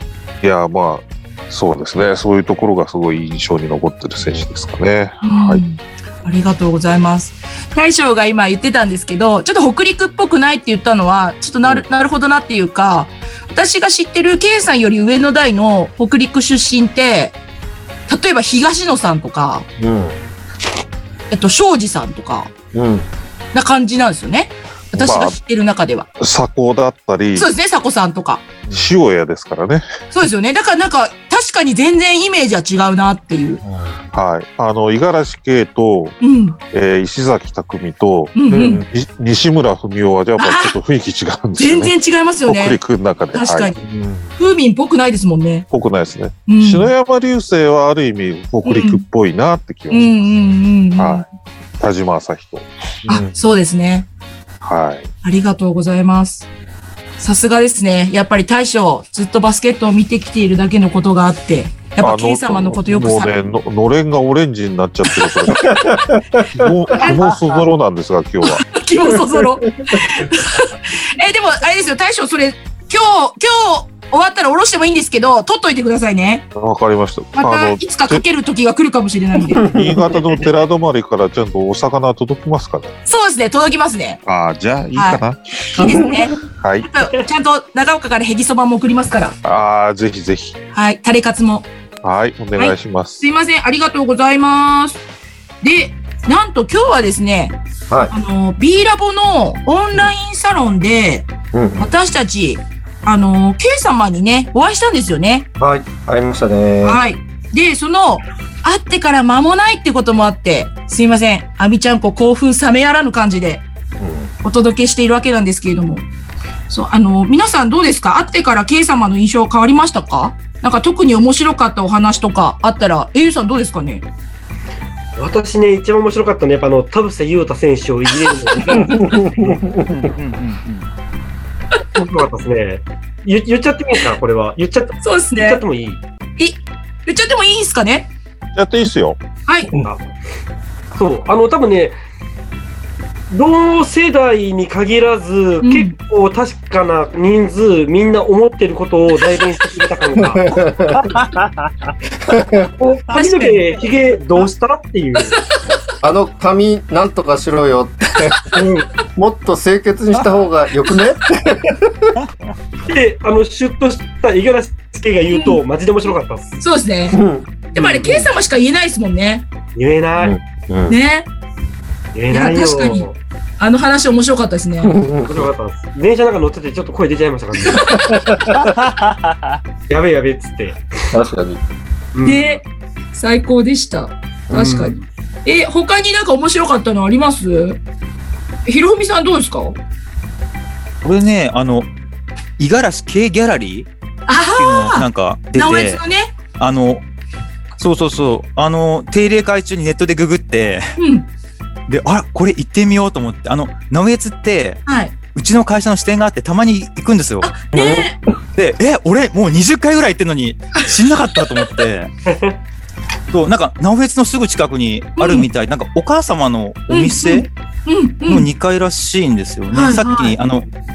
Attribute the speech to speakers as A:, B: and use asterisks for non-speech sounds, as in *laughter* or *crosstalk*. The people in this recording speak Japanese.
A: いや、まあ、そうですね。そういうところがすごい印象に残ってる選手ですかね。
B: うん
A: はい。
B: ありがとうございます。大将が今言ってたんですけど、ちょっと北陸っぽくないって言ったのは、ちょっとなる、なるほどなっていうか、私が知ってる K さんより上の代の北陸出身って、例えば東野さんとか、
C: うん。
B: えっと、庄司さんとか、
C: うん。
B: な感じなんですよね。私が知ってる中では。
A: 佐高だったり、
B: そうですね、佐古さんとか。
A: 塩屋ですからね。
B: そうですよね。だからなんか、確かに全然イメージは違うなっていう。
A: はい。あの、五十嵐圭と、
B: うん。
A: えー石崎匠と、
B: うんうん。
A: に西村文雄はやっぱちょっと雰囲気違うんですよ
B: 全
A: ね。
B: 然違いますよ
A: 北
B: ね。
A: 陸の中で。
B: 確かに
A: はい。。
B: 風民っぽくないですもんね。
A: ぽくないですね。
B: うん。
A: 篠山流星はある意味北陸っぽいなって気が
B: うんう
A: し
B: んうん。
A: ます。はい。田島朝彦。
B: あ、そうですね。
A: はい。
B: ありがとうございます。さすがですね。やっぱり大将、ずっとバスケットを見てきているだけのことがあって、やっぱ K 様のことよくさ、
A: もうね、ののれんがオレンジになっちゃってるから。*laughs* もう、もうそぞろなんですが、今日は。*laughs*
B: 気もそぞろ。*laughs* え、でも、あれですよ、大将、それ、今日、今日終わったら下ろしてもいいんですけど、取っといてくださいね。
A: わかりました。
B: また、い、つかかける時が来るかもしれないんで。*laughs*
A: 新潟の寺泊からちゃんとお魚届きますかね。
B: そうですね、届きますね。
A: ああ、じゃあいいかな。
B: いいですね。*laughs*
A: はい。
B: ちゃんと長岡からヘギそばも送りますから。
A: ああ、ぜひぜひ。
B: はい、タレカツも。
A: はい、お願いします。
B: すいません、ありがとうございます。で、なんと今日はですね、
C: はい。
B: あの、B ラボのオンラインサロンで、
C: うん。
B: 私たち、あの、K 様にね、お会いしたんですよね。
C: はい。ありましたね。
B: はい。で、その、会ってから間もないってこともあって、すいません、あみちゃんこ興奮冷めやらぬ感じでお届けしているわけなんですけれども。そう、あの、皆さんどうですか？会ってから K 様の印象変わりましたか？なんか特に面白かったお話とかあったら、えゆさんどうですかね？
D: 私ね、一番面白かったのは、やっぱあの、田臥勇太選手をいじれる面白かったですね。言言っちゃってもいいですか？これは。言っちゃって、
B: そうですね
D: 言っちゃって。もいい？
B: い、言っちゃってもいいですかね？
A: やっていいっすよ。
B: はい。
D: あそう、あの、多分ね、同世代に限らず、
B: ん
D: 結構確かな人数、みんな思ってることを代弁してくれた感が。お *laughs* 髪の毛、ひげどうした？っていう。
C: あの髪なんとかしろよって。もっと清潔にした方がよくね？*laughs*
D: で、あの、シュッとした五十嵐介が言うと、マジで面白かったです。
B: そうですね。
C: うん。
B: でもあれ、K 様しか言えないですもんね。
D: 言えない。
C: うん。
B: ね。
D: 言えないよ。
B: いや確かにあの話面白かったですね。
D: 面白かったです。電車なんか乗っててちょっと声出ちゃいましたからね。*laughs* やべえやべえっつって。
C: 確かに。
D: うん
B: で、最高でした。確かに。え、他になんか面白かったのあります？ひろふみさんどうですか？
E: これね、あの、五十嵐 K ギャラリーっていう
B: あ
E: のなんか
B: あ、
E: 出て
B: のね。
E: あの、そうそうそう、あの、定例会中にネットでググって、
B: うん。
E: で、あこれ行ってみようと思って、あの、直江津って、
B: はい。
E: うちの会社の支店があってたまに行くんですよ。
B: ね
E: で、え、俺もう20回ぐらい行ってんのに *laughs* 知んなかったと思って。そう、なんか、直江津のすぐ近くにあるみたい、なんかお母様のお店
B: うんうん。
E: の2階らしいんですよね。
B: はい
E: さっきに、あの、